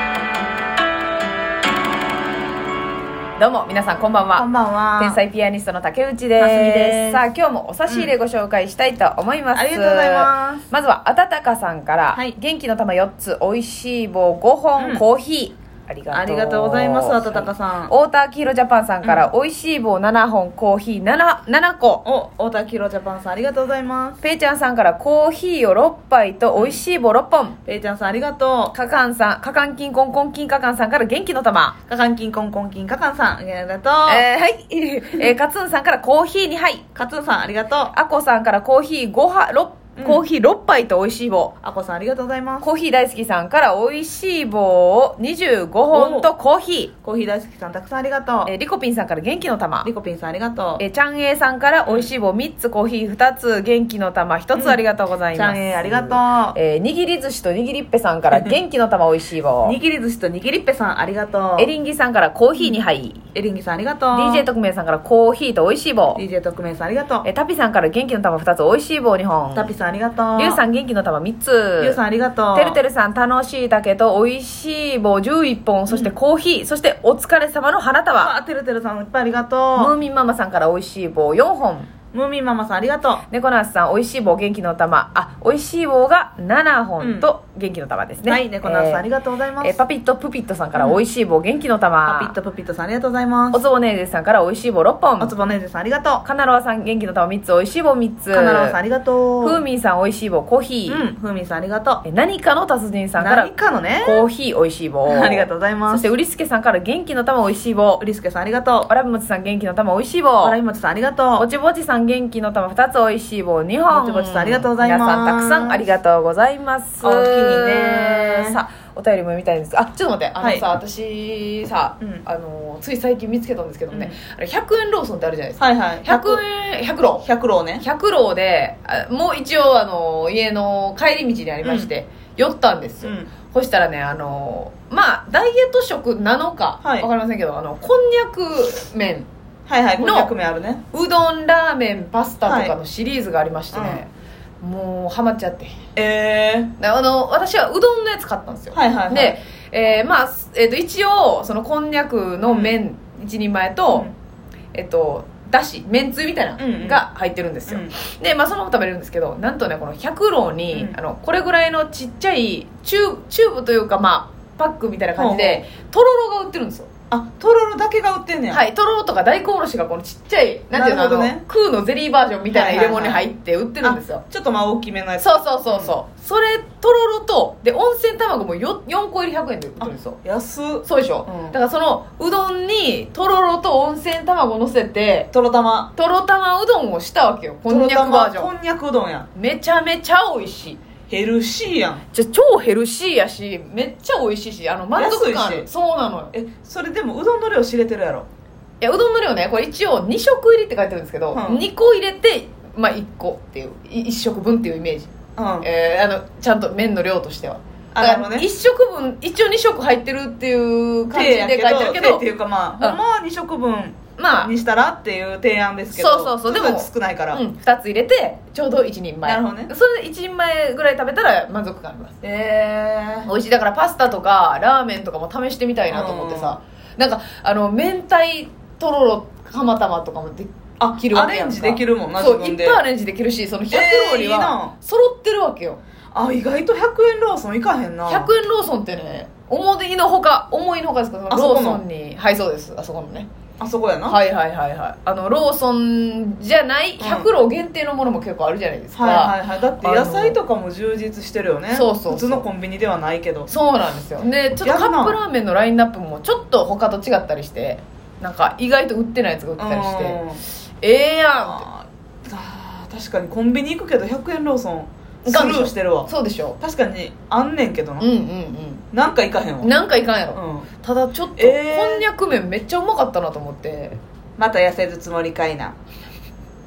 どうも皆さんこんばんこんは。ばんは。天才ピアニストの竹内です。ますみですさあ今日もお差し入れご紹介したいと思います。ありがとうございます。まずはあたたかさんから、はい元気の玉4つ美味しい棒5本、うんコーヒーありがとうありがとうございます、あたたかんさん。太田黄色ジャパンさんから、美味しい棒7本コーヒー 7, 7個お、太田キロジャパンさん、ありがとうございます。ペイちゃんさんからコーヒーを6杯と美味しい棒6本ペイちゃんさん、ありがとかかんさんかかんきんこんこんきんかかんさんから元気の玉う。かかんきんこんこんきんかかんさん、ありがとう。えーはい、 えー、かつんさんからコーヒー2杯かつんさん、ありがとう。あこさんからコーヒー5杯うんコーヒー6杯と美味しい棒あこさん、ありがとうございます。コーヒー大好きさんから美味しい棒を25本とコーヒーコーヒー大好きさん、たくさんありがとえう。ーリコピンさんから元気の玉リコピンさん、ありがとう。えーちゃんえいさんから美味しい棒3つコーヒー2つ元気の玉1うんつありがとうございちゃます、んえーありがとう。えー握り寿司と握りっぺさんから元気の玉美味しい棒にぎり寿司とにぎりっぺさん、ありがとう。エリンギさんからコーヒー2杯、エリンギさん、ありがとう。 DJ 特命さんからコーヒーと美味しい棒、 DJ 特命さん、ありがとうえ。ータピさんから元気の玉2つ美味しい棒2本タピさん、ありがとう。リュウさん元気の玉3つリュウさん、ありがとう。てるてるさん楽しいだけど美味しい棒11本そしてコーヒー、そしてお疲れ様の花束あ、てるてるさん、いっぱいありがムーとミンママさんから美味しい棒4本う。ムーミンママさん、ありがとう。猫ナースさん美味しい棒元気の玉あ美味しい棒が7本と元気の玉ですね、はい、猫ナースさん、ありががとうございます。えーパピットプピットさんから美味しい棒元気の玉、パピットプピットさん、ありがとうございまおす。つぼねえぜさんから美味しい棒6本おつぼねじさん、ありがとカナロアさん元気の玉3つ美味しい棒3つう。かなろうさん、ありがとう。ふうみんさん美味しい棒コーヒー、うん、ふうみんさん、ありがとえ何かの達人う。さんから何かのね。コーヒー美味しい棒 ありがとうございまそしす。てうりすけさんから元気の玉美味しい棒うりすけさん、ありがと。わらびもちさん元気の玉美味しいう棒わらびもちさん、ありがぼとちぼちさん元気の玉2つ美味しい棒2本ぼちぼちさんありがとうございます皆さんたくさんありがとうございますおおきにねさあお便りも見たいんですがあちょっと待ってあのさ、は私さ、うんあのつい最近見つけたんですけどね、あれ100円ローソンってあるじゃないですう。か、はいはい。 100円100ロ100ローね。 100ロであもう一応あの家の帰り道にありまして、寄ったんですうよ、ん。そしたらねあのまあダイエット食なのか、はいわかりませんけどあのこんにゃく麺はいはい、の500名あるね。うどんラーメンパスタとかのシリーズがありましてね、もうハマっちゃってえー。であの私はうどんのやつ買ったんですよ、はいはいはい。で、えーまあ、えー、と一応そのこんにゃくの麺一人前と、えっ、とだし麺つゆみたいなうんうんのが入ってるんですうよ、ん、で、まあ、そのまま食べれるんですけどなんとねこの百郎に、うんあのこれぐらいのちっちゃいチューブチューブというかまあパックみたいな感じでとろろが売ってるんですよあ、とろろだけが売ってんねや。はいとろろとか大根おろしがこのちっちゃいなんていうの,、なるほどあねの空のゼリーバージョンみたいな入れ物に入って売ってるんですよ、あちょっとまあ大きめのやつ。そうそうそうそうそれとろろとで温泉卵も 4, 4個入り100円で売ってるんですよ安っ。そうでしょ、うだんからそのうどんにとろろと温泉卵乗せてとろ玉。とろ玉うどんをしたわけよこんにゃくバージとろョン玉こんにゃくうどんや。めちゃめちゃ美味しいヘルシーやん。じゃ超ヘルシーやしめっちゃ美味しいしあの満足感あ安いるしそうなのよえ、それでもうどんの量知れてるやろ。いやうどんの量ねこれ一応2食入りって書いてるんですけど、うん2個入れて、まあ、1個っていう1食分っていうイメージ、うん。えーあのちゃんと麺の量としてはあだなるかほらどね1食分一応2食入ってるっていう感じ手やで書いてるけ手どっていうかまあ、んほんまは2食分まあ、うん、にしたらっていう提案ですけどそうそうそうでもちょっと少ないから、 2つ入れてちょうど1人前なるほどねそれで1人前ぐらい食べたら満足感ありますえ美味しいだからパスタとかラーメンとかも試してみたいなと思ってさ、なんかあの明太とろろ釜玉とかもであきるアわけレやんンかジできるもんなそ自うい分っでぱいアレンジできるしその100ロえーいにいはな揃ってるわけよ、あ意外と100円ローソンいかへんな100円ローソンってね思いのほか思いのほかですけどあそローこのソンにはいそうですあそこのねあそこやな、はいはいはいはいあのローソンじゃない100ロ限定のものも結構あるじゃないですか、はいはいはいだってあの野菜とかも充実してるよねそうそうそう普通のコンビニではないけどそうなんですよでちょっやとるなカップラーメンのラインナップもちょっと他と違ったりしてなんか意外と売ってないやつが売ってたりして、してええやあーあー確かにコンビニ行くけど100円ローソンいスかんルでしょーしてるんわそうでしょ確かにあんねんけどな、うんうんなんかいかへんうわんなんかいかんやろ、うんただちょっと、えーこんにゃく麺めっちゃうまかったなと思ってまた痩せるつもりかいな